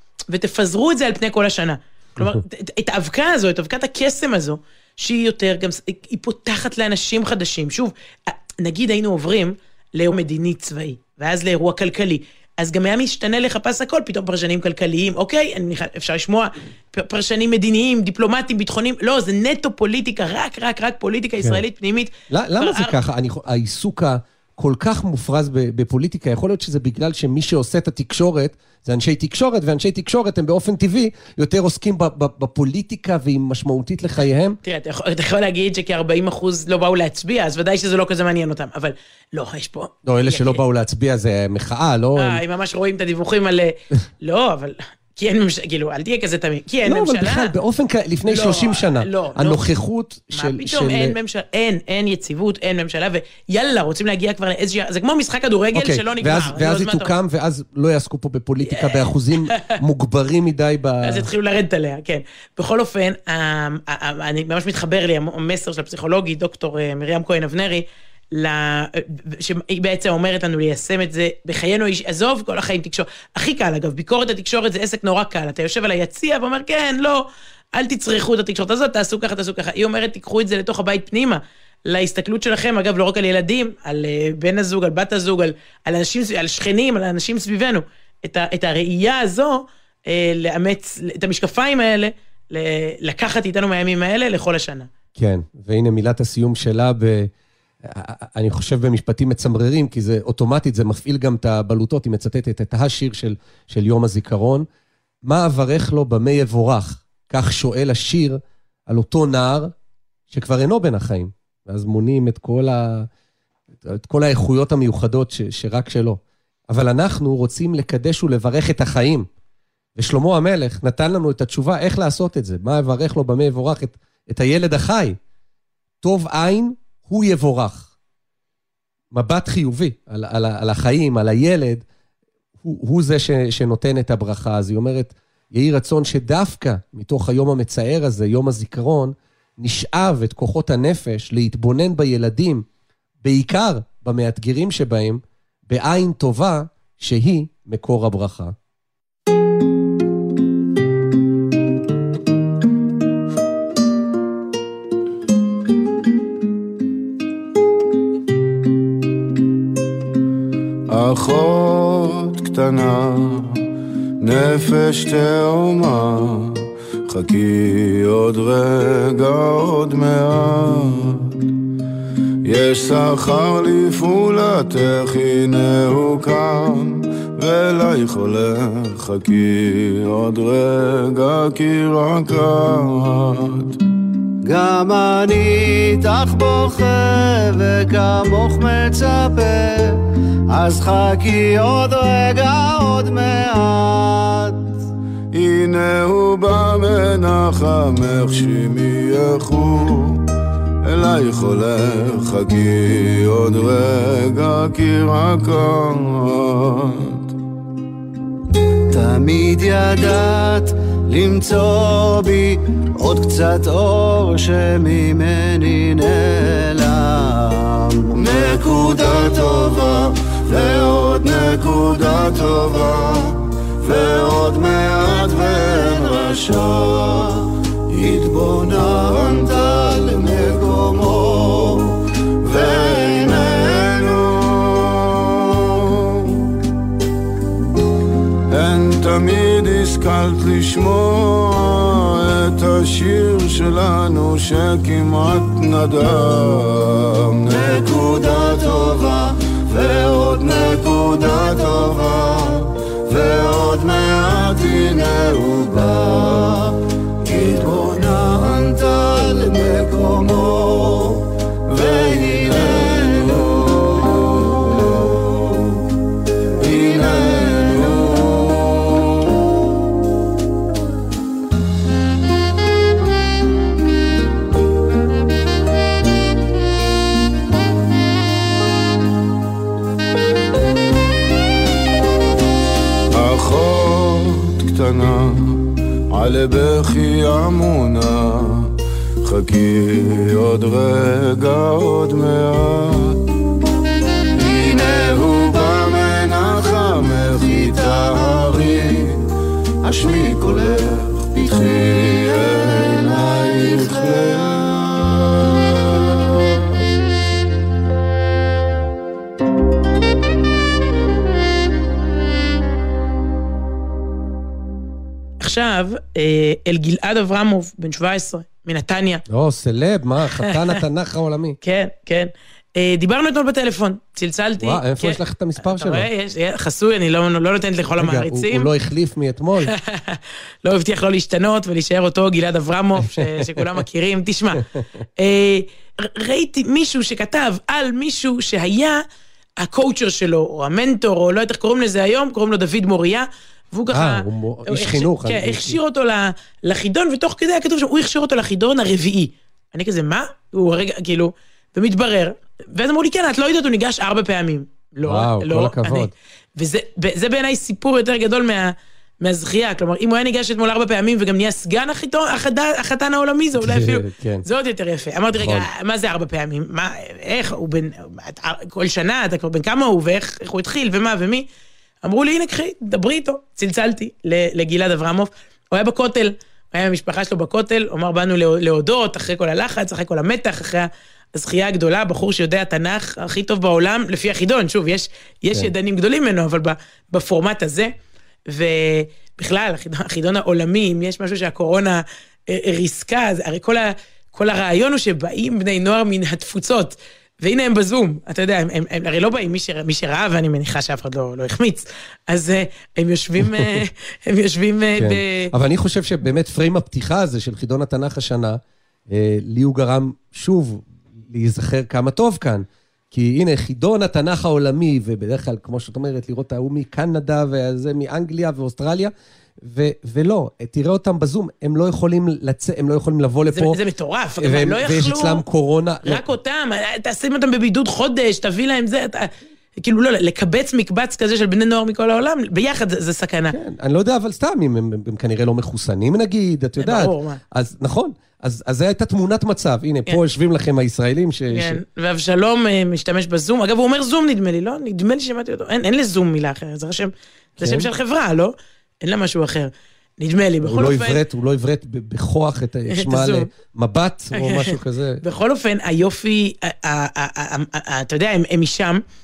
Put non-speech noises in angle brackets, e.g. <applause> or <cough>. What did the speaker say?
ותפזרו את זה על פני כל השנה. כלומר, <laughs> את- את האבקה הזו, את אבקת הקסם הזו, שהיא יותר, גם, היא פותחת לאנשים חדשים. שוב, נגיד היינו עוברים לאירוע מדיני צבאי, ואז לאירוע כלכלי. אז גם היה משתנה לך פס הכל, פתאום פרשנים כלכליים, אוקיי, אני, נכנס- אפשר לשמוע פרשנים מדיניים, דיפלומטיים, ביטחוניים, לא, זה נטו פוליטיקה, רק, רק, רק פוליטיקה ישראלית פנימית. ל- למה זה כבר- ככה? אני, העיסוק הכל כך מופרז בפוליטיקה, יכול להיות שזה בגלל שמי שעושה את התקשורת זה אנשי תקשורת, ואנשי תקשורת הם באופן טבעי יותר עוסקים בפוליטיקה והיא משמעותית לחייהם. תראה, אתה יכול, אתה יכול להגיד שכ-40 אחוז לא באו להצביע, אז ודאי שזה לא כזה מעניין אותם, אבל לא, יש פה... לא, אלה שלא באו להצביע זה מחאה, לא... אה, אם ממש רואים את הדיווחים על... <laughs> לא, אבל... כי אין ממשלה, כאילו, אל תהיה כזה תמיד, כי אין לא, ממשלה. אבל בכלל, באופן כללי, לפני לא, 30 שנה, לא, לא. הנוכחות מה של... פתאום, של- אין ממשלה, אין, אין יציבות, אין ממשלה, ויאללה, רוצים להגיע כבר לאיזושהי... זה כמו משחק כדורגל אוקיי, שלא נגמר. ואז, ואז אז היא מה אתה תוקם, ואז לא יעסקו פה בפוליטיקה באחוזים <laughs> מוגברים מדי ב... אז יתחילו לרדת עליה, כן. בכל אופן, ה- ה- ה- אני ממש מתחבר לי המסר של הפסיכולוגית, דוקטור אה, מרים כהן אבנרי, שהיא בעצם אומרת לנו ליישם את זה בחיינו האיש, עזוב כל החיים תקשורת. הכי קל אגב, ביקורת התקשורת זה עסק נורא קל, אתה יושב על היציע ואומר כן, לא, אל תצרכו את התקשורת הזאת, תעשו ככה, תעשו ככה. היא אומרת, תיקחו את זה לתוך הבית פנימה. להסתכלות שלכם, אגב, לא רק על ילדים, על אה, בן הזוג, על בת הזוג, על, על אנשים, על שכנים, על אנשים סביבנו. את, ה, את הראייה הזו, אה, לאמץ, את המשקפיים האלה, ל- לקחת איתנו מהימים האלה לכל השנה. כן, והנה מילת הסיום שלה ב... אני חושב במשפטים מצמררים, כי זה אוטומטית, זה מפעיל גם את הבלוטות, היא מצטטת את השיר של, של יום הזיכרון. מה אברך לו במה יבורך? כך שואל השיר על אותו נער שכבר אינו בין החיים. ואז מונים את כל, ה... את כל האיכויות המיוחדות ש... שרק שלו. אבל אנחנו רוצים לקדש ולברך את החיים. ושלמה המלך נתן לנו את התשובה איך לעשות את זה. מה אברך לו במה יבורך את, את הילד החי. טוב עין הוא יבורך. מבט חיובי על, על, על החיים, על הילד, הוא, הוא זה ש, שנותן את הברכה. אז היא אומרת, יהי רצון שדווקא מתוך היום המצער הזה, יום הזיכרון, נשאב את כוחות הנפש להתבונן בילדים, בעיקר במאתגרים שבהם, בעין טובה שהיא מקור הברכה. אחות קטנה, נפש תאומה, חכי עוד רגע, עוד מעט. יש שכר לפעולתך, הנה הוא קם, ואלייך הולך, חכי עוד רגע, כי רק את. גם אני איתך בוכה וכמוך מצפה אז חכי עוד רגע עוד מעט. הנה הוא בא מנחמך שמי יחו. אלייך הולך חכי עוד רגע כי רק את תמיד ידעת למצוא בי עוד קצת אור שממני נעלם. נקודה טובה ועוד נקודה טובה ועוד מעט ואין רשע התבוננת התחלת לשמוע את השיר שלנו שכמעט נדם. נקודה טובה, ועוד נקודה טובה, ועוד מעט הנה הוא על בכי עמונה, חכי עוד רגע, עוד מעט. הנה הוא בא מנחמך יטהרי, השמי קולך, פתחי עינייך אל גלעד אברמוב, בן 17, מנתניה. לא, סלב, מה, חתן התנ"ך העולמי. <laughs> כן, כן. אה, דיברנו אתמול בטלפון, צלצלתי. וואו, איפה כן. יש לך את המספר אתה שלו? רואה, יש, יש- חסוי, אני לא לא נותנת לכל רגע, הוא- המעריצים. לא החליף מאתמול? <laughs> לא הבטיח לא להשתנות ולהישאר אותו גלעד אברמוב, שכולם מכירים. תשמע, אה, ראיתי מישהו שכתב על מישהו שהיה הקואוצ'ר שלו, או המנטור, או לא יודעת איך קוראים לזה היום, קוראים לו דוד מוריה, והוא ככה... אה, הוא איש חינוך, כן, הכשיר אותו לחידון, ותוך כדי היה כתוב שם, הוא הכשיר אותו לחידון הרביעי. אני כזה, מה? הוא רגע, כאילו, ומתברר, ואז אמרו לי, כן, את לא יודעת, הוא ניגש ארבע פעמים. לא, וואו, לא, כל הכבוד. אני- וזה זה בעיניי סיפור יותר גדול מה, מהזכייה. כלומר, אם הוא היה ניגש אתמול ארבע פעמים וגם נהיה סגן החיתון, החד, החתן העולמי, זה אולי אפילו... <laughs> כן. זה עוד יותר יפה. אמרתי, רגע, נכון. מה זה ארבע פעמים? מה, איך, הוא בן... כל שנה, אתה כבר בן כמה הוא, ואיך איך הוא התחיל, ומה, ומי? אמרו לי, הנה, קחי, דברי איתו. צלצלתי לגלעד אברמוב. הוא היה בכותל, הוא היה עם המשפחה שלו בכותל, הוא אמר, באנו להוד- להודות, אחרי כל הלחץ, אחרי כל המתח, אחרי הזכייה הגדולה, בחור שיודע תנ"ך הכי טוב בעולם, לפי החידון, שוב, יש, יש כן. ידענים גדולים ממנו, אבל בפורמט הזה, ובכלל, החידון, החידון העולמי, אם יש משהו שהקורונה אה, אה, ריסקה, הרי כל, ה, כל הרעיון הוא שבאים בני נוער מן התפוצות, והנה הם בזום, אתה יודע, הם, הם, הם הרי לא באים, מי, שראה, מי שראה, ואני מניחה שאף אחד לא, לא החמיץ, אז אה, הם יושבים, אה, <laughs> הם יושבים אה, כן. ב... אבל אני חושב שבאמת פריים הפתיחה הזה של חידון התנ"ך השנה, לי הוא גרם שוב להיזכר כמה טוב כאן. כי הנה, חידון התנ"ך העולמי, ובדרך כלל, כמו שאת אומרת, לראות ההוא מקנדה וזה מאנגליה ואוסטרליה, ו- ולא, תראה אותם בזום, הם לא יכולים לצאת, הם לא יכולים לבוא זה, לפה. זה מטורף, והם- הם לא ויש יכלו... אצלם קורונה. רק אותם, תשים אותם בבידוד חודש, תביא להם זה, אתה... כאילו לא, לקבץ מקבץ כזה של בני נוער מכל העולם, ביחד זה, זה סכנה. כן, אני לא יודע, אבל סתם, אם הם, הם כנראה לא מחוסנים נגיד, את יודעת. ברור, מה. אז נכון, אז, אז זו הייתה תמונת מצב. הנה, כן. פה יושבים לכם הישראלים ש... כן, ש... ואבשלום אה, משתמש בזום, אגב, הוא אומר זום נדמה לי, לא? נדמה לי ששמעתי אותו, אין, אין לזום מילה אחרת, זה שם, זה כן. שם של חברה, לא? אין לה משהו אחר. נדמה לי, הוא בכל לא אופן... עברת, הוא לא עברת בכוח את <laughs> את שמה הזום. למבט או <laughs> משהו כזה. בכל אופן, היופי, אתה יודע, הם משם,